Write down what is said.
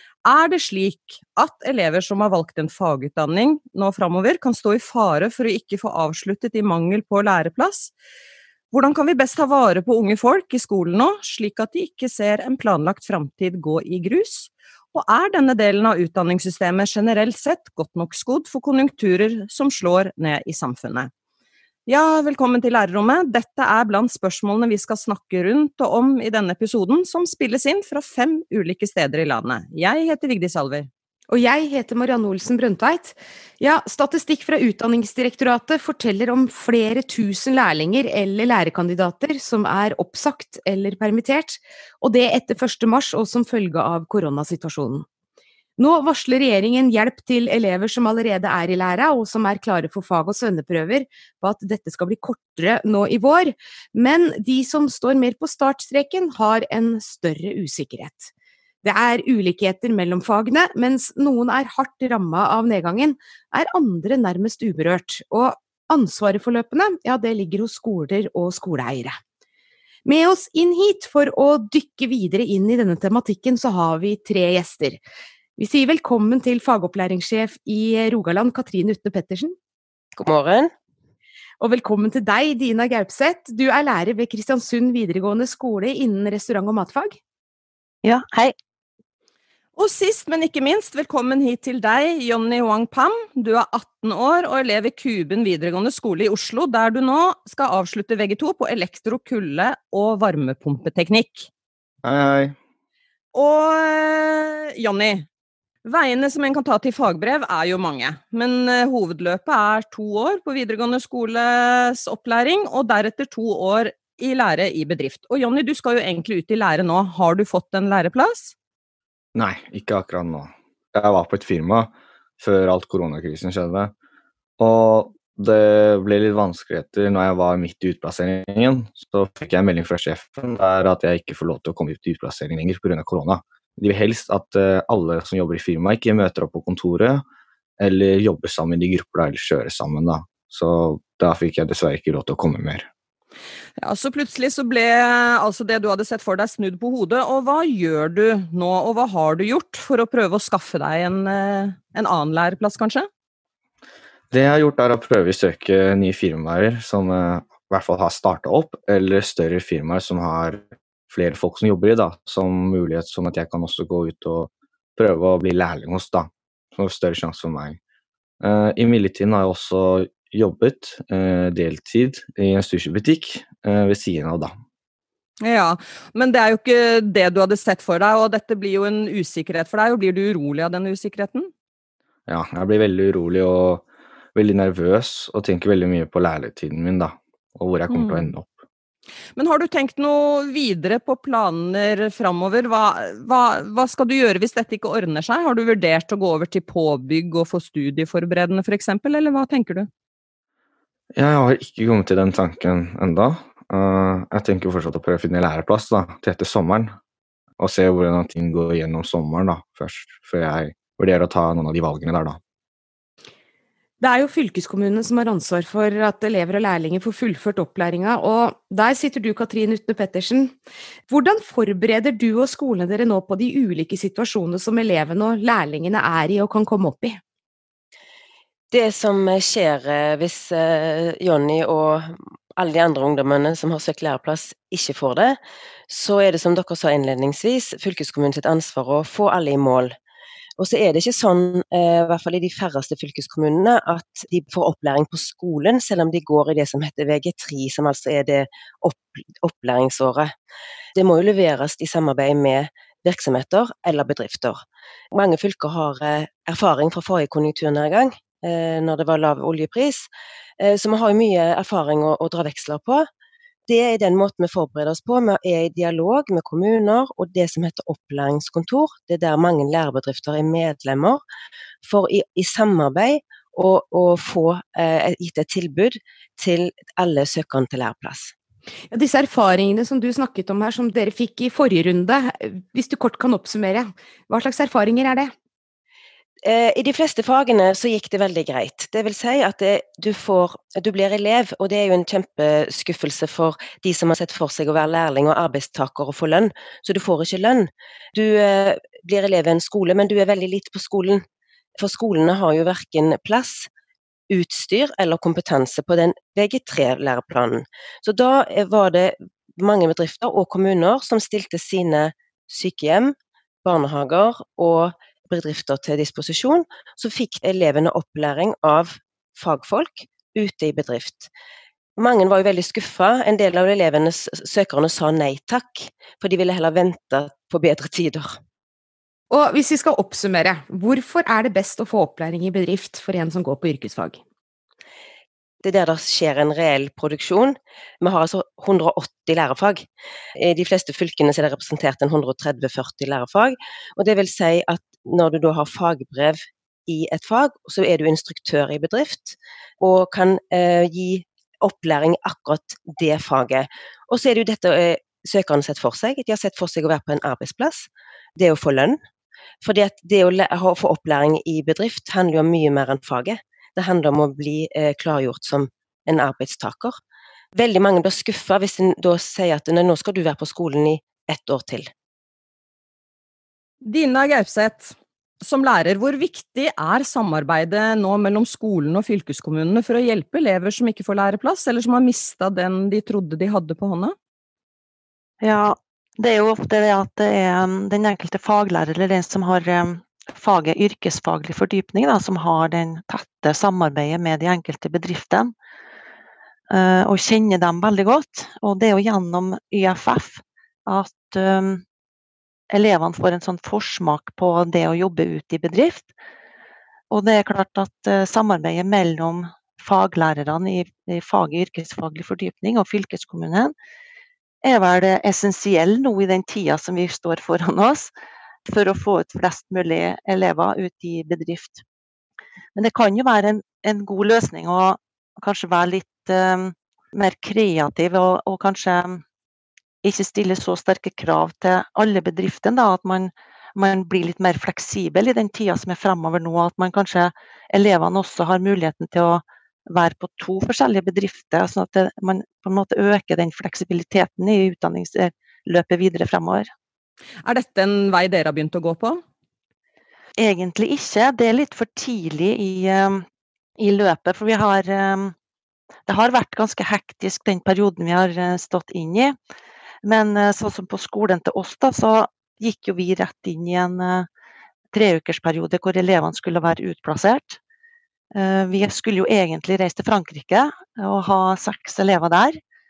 Er det slik at elever som har valgt en fagutdanning nå framover, kan stå i fare for å ikke få avsluttet i mangel på læreplass? Hvordan kan vi best ta vare på unge folk i skolen nå, slik at de ikke ser en planlagt framtid gå i grus? Og er denne delen av utdanningssystemet generelt sett godt nok skodd for konjunkturer som slår ned i samfunnet? Ja, velkommen til lærerrommet. Dette er blant spørsmålene vi skal snakke rundt og om i denne episoden, som spilles inn fra fem ulike steder i landet. Jeg heter Vigdis Alver. Og jeg heter Marianne Olsen Brøndtveit. Ja, statistikk fra Utdanningsdirektoratet forteller om flere tusen lærlinger eller lærekandidater som er oppsagt eller permittert, og det etter 1. mars og som følge av koronasituasjonen. Nå varsler regjeringen hjelp til elever som allerede er i læra og som er klare for fag- og svenneprøver, på at dette skal bli kortere nå i vår, men de som står mer på startstreken har en større usikkerhet. Det er ulikheter mellom fagene, mens noen er hardt ramma av nedgangen, er andre nærmest uberørt. Og ansvaret for løpene, ja, det ligger hos skoler og skoleeiere. Med oss inn hit for å dykke videre inn i denne tematikken, så har vi tre gjester. Vi sier velkommen til fagopplæringssjef i Rogaland, Katrine Utne Pettersen. God morgen. Og velkommen til deg, Dina Gaupseth. Du er lærer ved Kristiansund videregående skole innen restaurant og matfag. Ja, hei. Og sist, men ikke minst, velkommen hit til deg, Jonny Wang Pam. Du er 18 år og elev i Kuben videregående skole i Oslo, der du nå skal avslutte VG2 på elektro, kulde og varmepumpeteknikk. Hei, hei. Og eh, Jonny, veiene som en kan ta til fagbrev er jo mange, men eh, hovedløpet er to år på videregående skoles opplæring, og deretter to år i lære i bedrift. Og Jonny, du skal jo egentlig ut i lære nå. Har du fått en læreplass? Nei, ikke akkurat nå. Jeg var på et firma før alt koronakrisen skjedde. Og det ble litt vanskeligheter når jeg var midt i utplasseringen. Så fikk jeg en melding fra sjefen der at jeg ikke får lov til å komme ut i utplassering lenger pga. korona. De vil helst at uh, alle som jobber i firmaet, ikke møter opp på kontoret eller jobber sammen i grupper da, eller kjører sammen. da. Så da fikk jeg dessverre ikke lov til å komme mer. Ja, Så plutselig så ble altså det du hadde sett for deg, snudd på hodet. Og hva gjør du nå, og hva har du gjort for å prøve å skaffe deg en, eh, en annen læreplass, kanskje? Det jeg har gjort, er å prøve å søke nye firmaer som uh, i hvert fall har starta opp, eller større firmaer som har flere folk som jobber i, da, som mulighet sånn at jeg kan også gå ut og prøve å bli lærling hos, da. har større sjanse for meg. Uh, I midlertiden har jeg også jobbet eh, deltid i en sushibutikk eh, ved siden av, da. Ja, men det er jo ikke det du hadde sett for deg, og dette blir jo en usikkerhet for deg. og Blir du urolig av den usikkerheten? Ja, jeg blir veldig urolig og veldig nervøs og tenker veldig mye på lærertiden min, da. Og hvor jeg kommer mm. til å mm. ende opp. Men har du tenkt noe videre på planer framover? Hva, hva, hva, skal du gjøre hvis dette ikke ordner seg? Har du vurdert å gå over til påbygg og få studieforberedende f.eks., eller hva tenker du? Jeg har ikke kommet til den tanken enda. Uh, jeg tenker fortsatt å prøve å finne læreplass da, til etter sommeren. Og se hvordan ting går gjennom sommeren da, først, før jeg vurderer å ta noen av de valgene der, da. Det er jo fylkeskommunene som har ansvar for at elever og lærlinger får fullført opplæringa, og der sitter du Katrin Utne Pettersen. Hvordan forbereder du og skolene dere nå på de ulike situasjonene som elevene og lærlingene er i og kan komme opp i? Det som skjer eh, hvis eh, Jonny og alle de andre ungdommene som har søkt læreplass, ikke får det, så er det som dere sa innledningsvis, fylkeskommunen sitt ansvar å få alle i mål. Og så er det ikke sånn, eh, i hvert fall i de færreste fylkeskommunene, at de får opplæring på skolen, selv om de går i det som heter VG3, som altså er det opplæringsåret. Det må jo leveres i samarbeid med virksomheter eller bedrifter. Mange fylker har erfaring fra forrige konjunkturnedgang, Eh, når det var lav oljepris. Eh, så vi har mye erfaring å, å dra veksler på. Det er den måten vi forbereder oss på. Vi er i dialog med kommuner og det som heter opplæringskontor. Det er der mange lærebedrifter er medlemmer, for i, i samarbeid å, få eh, gitt et tilbud til alle søkerne til læreplass. Ja, disse erfaringene som du snakket om her, som dere fikk i forrige runde, hvis du kort kan oppsummere, hva slags erfaringer er det? Eh, I de fleste fagene så gikk det veldig greit. Det vil si at det, du, får, du blir elev, og det er jo en kjempeskuffelse for de som har sett for seg å være lærling og arbeidstaker og få lønn. Så du får ikke lønn. Du eh, blir elev i en skole, men du er veldig lite på skolen. For skolene har jo verken plass utstyr eller kompetanse på den VG3-læreplanen. Så da var det mange bedrifter og kommuner som stilte sine sykehjem, barnehager og bedrifter til disposisjon. Så fikk elevene opplæring av fagfolk ute i bedrift. Mange var jo veldig skuffa. En del av elevene, søkerne sa nei takk, for de ville heller vente på bedre tider. Og hvis vi skal oppsummere, hvorfor er det best å få opplæring i bedrift for en som går på yrkesfag? Det er der det skjer en reell produksjon. Vi har altså 180 lærefag. I de fleste fylkene er det representert en 130-40 lærefag. og det vil si at når du da har fagbrev i et fag, så er du instruktør i bedrift og kan eh, gi opplæring i akkurat det faget. Og så er det jo dette eh, søkerne sett for seg. De har sett for seg å være på en arbeidsplass. Det å få lønn. Fordi at det å få opplæring i bedrift handler jo om mye mer enn faget. Det handler om å bli eh, klargjort som en arbeidstaker. Veldig mange blir skuffa hvis en da sier at nå skal du være på skolen i ett år til. Dina Gaupseth, som lærer, hvor viktig er samarbeidet nå mellom skolen og fylkeskommunene for å hjelpe elever som ikke får læreplass, eller som har mista den de trodde de hadde på hånda? Ja, det er jo ofte det at det er um, den enkelte faglærer eller den som har um, faget yrkesfaglig fordypning, da, som har den tette samarbeidet med de enkelte bedriftene. Uh, og kjenner dem veldig godt. Og det er jo gjennom YFF at um, elevene får en sånn forsmak på det å jobbe ute i bedrift. Og det er klart at uh, samarbeidet mellom faglærerne i, i faget yrkesfaglig fordypning og fylkeskommunen er vel essensiell nå i den tida som vi står foran oss, for å få ut flest mulig elever ut i bedrift. Men det kan jo være en, en god løsning å kanskje være litt uh, mer kreativ og, og, kanskje ikke stille så sterke krav til alle bedriftene. At man, man, blir litt mer fleksibel i den tida som er fremover nå. At man kanskje elevene også har muligheten til å være på to forskjellige bedrifter, sånn at det, man på en måte øker den fleksibiliteten i utdanningsløpet videre fremover. Er dette en vei dere har begynt å gå på? Egentlig ikke. Det er litt for tidlig i, um, i løpet. For vi har um, Det har vært ganske hektisk den perioden vi har uh, stått inn i. Men uh, sånn som på skolen til oss, da, så gikk jo vi rett inn i en uh, treukersperiode hvor elevene skulle være utplassert. Vi skulle jo egentlig reise til Frankrike og ha seks elever der.